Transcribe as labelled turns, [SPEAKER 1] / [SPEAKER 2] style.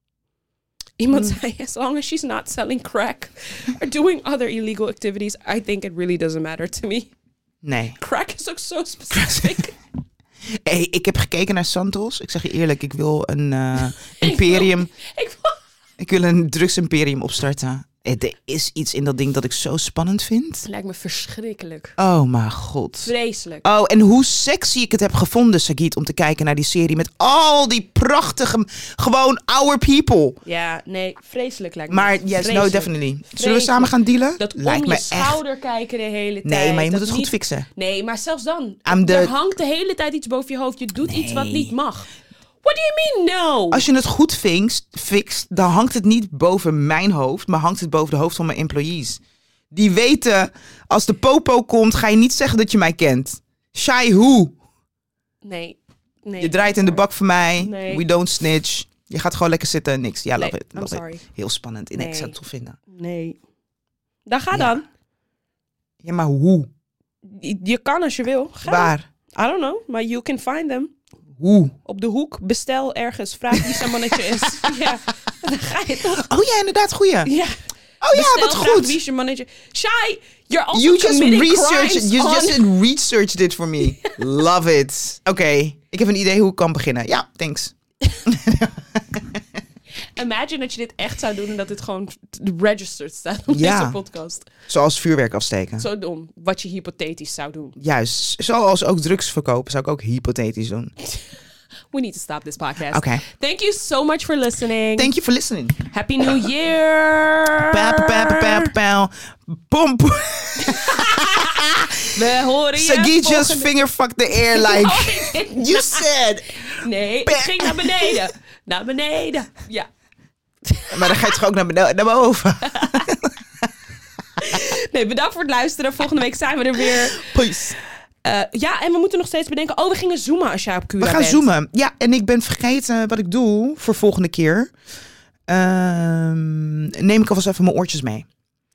[SPEAKER 1] Iemand
[SPEAKER 2] Hmm.
[SPEAKER 1] zei, as long as she's not selling crack or doing other illegal activities, I think it really doesn't matter to me.
[SPEAKER 2] Nee.
[SPEAKER 1] Crack is ook zo specifiek.
[SPEAKER 2] Hey, ik heb gekeken naar Santos. Ik zeg je eerlijk, ik wil een eh, imperium.
[SPEAKER 1] ik wil-
[SPEAKER 2] Ik wil een drugsimperium opstarten. Eh, Er is iets in dat ding dat ik zo spannend vind.
[SPEAKER 1] Het lijkt me verschrikkelijk.
[SPEAKER 2] Oh mijn god.
[SPEAKER 1] Vreselijk.
[SPEAKER 2] Oh, en hoe sexy ik het heb gevonden, Sagit, om te kijken naar die serie met al die prachtige, gewoon our people.
[SPEAKER 1] Ja, nee, vreselijk lijkt me.
[SPEAKER 2] Maar yes, no,
[SPEAKER 1] Vreselijk.
[SPEAKER 2] definitely. Zullen we
[SPEAKER 1] Vreselijk.
[SPEAKER 2] samen gaan dealen?
[SPEAKER 1] Dat om
[SPEAKER 2] Lijkt
[SPEAKER 1] je
[SPEAKER 2] me echt.
[SPEAKER 1] schouder kijken de hele tijd.
[SPEAKER 2] Nee, maar je moet
[SPEAKER 1] dat
[SPEAKER 2] het goed
[SPEAKER 1] niet-
[SPEAKER 2] fixen.
[SPEAKER 1] Nee, maar zelfs dan.
[SPEAKER 2] Aan de-
[SPEAKER 1] Er hangt de hele tijd iets boven je hoofd. Je doet iets wat niet mag. What do you mean no?
[SPEAKER 2] Als je het goed fixt, fixt, dan hangt het niet boven mijn hoofd, maar hangt het boven de hoofd van mijn employees. Die weten, als de popo komt, ga je niet zeggen dat je mij kent. Shai hoe?
[SPEAKER 1] Nee. nee.
[SPEAKER 2] Je draait in de bak voor mij.
[SPEAKER 1] Nee.
[SPEAKER 2] We don't snitch. Je gaat gewoon lekker zitten en niks. Ja, love
[SPEAKER 1] Nee,
[SPEAKER 2] it.
[SPEAKER 1] I'm
[SPEAKER 2] love it.
[SPEAKER 1] sorry.
[SPEAKER 2] Heel spannend. Nee, Ik zou het
[SPEAKER 1] Nee.
[SPEAKER 2] tof vinden.
[SPEAKER 1] Nee. Dan ga
[SPEAKER 2] Ja.
[SPEAKER 1] dan.
[SPEAKER 2] Ja, maar hoe?
[SPEAKER 1] Je- Je kan als je wil. Ga.
[SPEAKER 2] Waar?
[SPEAKER 1] I don't know, maar you can find them.
[SPEAKER 2] Hoe?
[SPEAKER 1] Op de hoek, bestel ergens, vraag wie zijn mannetje is. ja, dan ga je toch.
[SPEAKER 2] Oh ja, inderdaad, goeie. Oh
[SPEAKER 1] Ja.
[SPEAKER 2] ja,
[SPEAKER 1] Bestel,
[SPEAKER 2] wat
[SPEAKER 1] vraag
[SPEAKER 2] goed.
[SPEAKER 1] Wie is je mannetje? Shai, you're also
[SPEAKER 2] You just
[SPEAKER 1] committing
[SPEAKER 2] researched,
[SPEAKER 1] crimes
[SPEAKER 2] you
[SPEAKER 1] on-
[SPEAKER 2] just researched dit for me. Love it. Oké, ik heb een idee hoe ik kan beginnen. Ja, thanks.
[SPEAKER 1] Imagine dat je dit echt zou doen en dat dit gewoon t- registered staat op
[SPEAKER 2] Ja.
[SPEAKER 1] deze podcast.
[SPEAKER 2] Zoals vuurwerk afsteken.
[SPEAKER 1] Zo dom, wat je hypothetisch zou doen.
[SPEAKER 2] Juist. Zoals ook drugs verkopen zou ik ook hypothetisch doen.
[SPEAKER 1] We need to stop this podcast.
[SPEAKER 2] Okay.
[SPEAKER 1] Thank you so much for listening.
[SPEAKER 2] Thank you for listening.
[SPEAKER 1] Happy New Year.
[SPEAKER 2] Pa, pa, pa, pa, pa, pa. Pomp.
[SPEAKER 1] We horen je
[SPEAKER 2] Sagi just
[SPEAKER 1] volgende...
[SPEAKER 2] finger fucked the air like you said.
[SPEAKER 1] Nee, het ging naar beneden. Naar beneden. Ja.
[SPEAKER 2] Maar dan ga je toch ook naar, beno- naar boven.
[SPEAKER 1] Nee, bedankt voor het luisteren. Volgende week zijn we er weer.
[SPEAKER 2] Peace.
[SPEAKER 1] Eh, ja, en we moeten nog steeds bedenken... Oh, we gingen zoomen als jij op Cuba
[SPEAKER 2] We gaan
[SPEAKER 1] bent.
[SPEAKER 2] zoomen. Ja, en ik ben vergeten wat ik doe voor volgende keer. Ehm, neem ik alvast even mijn oortjes mee.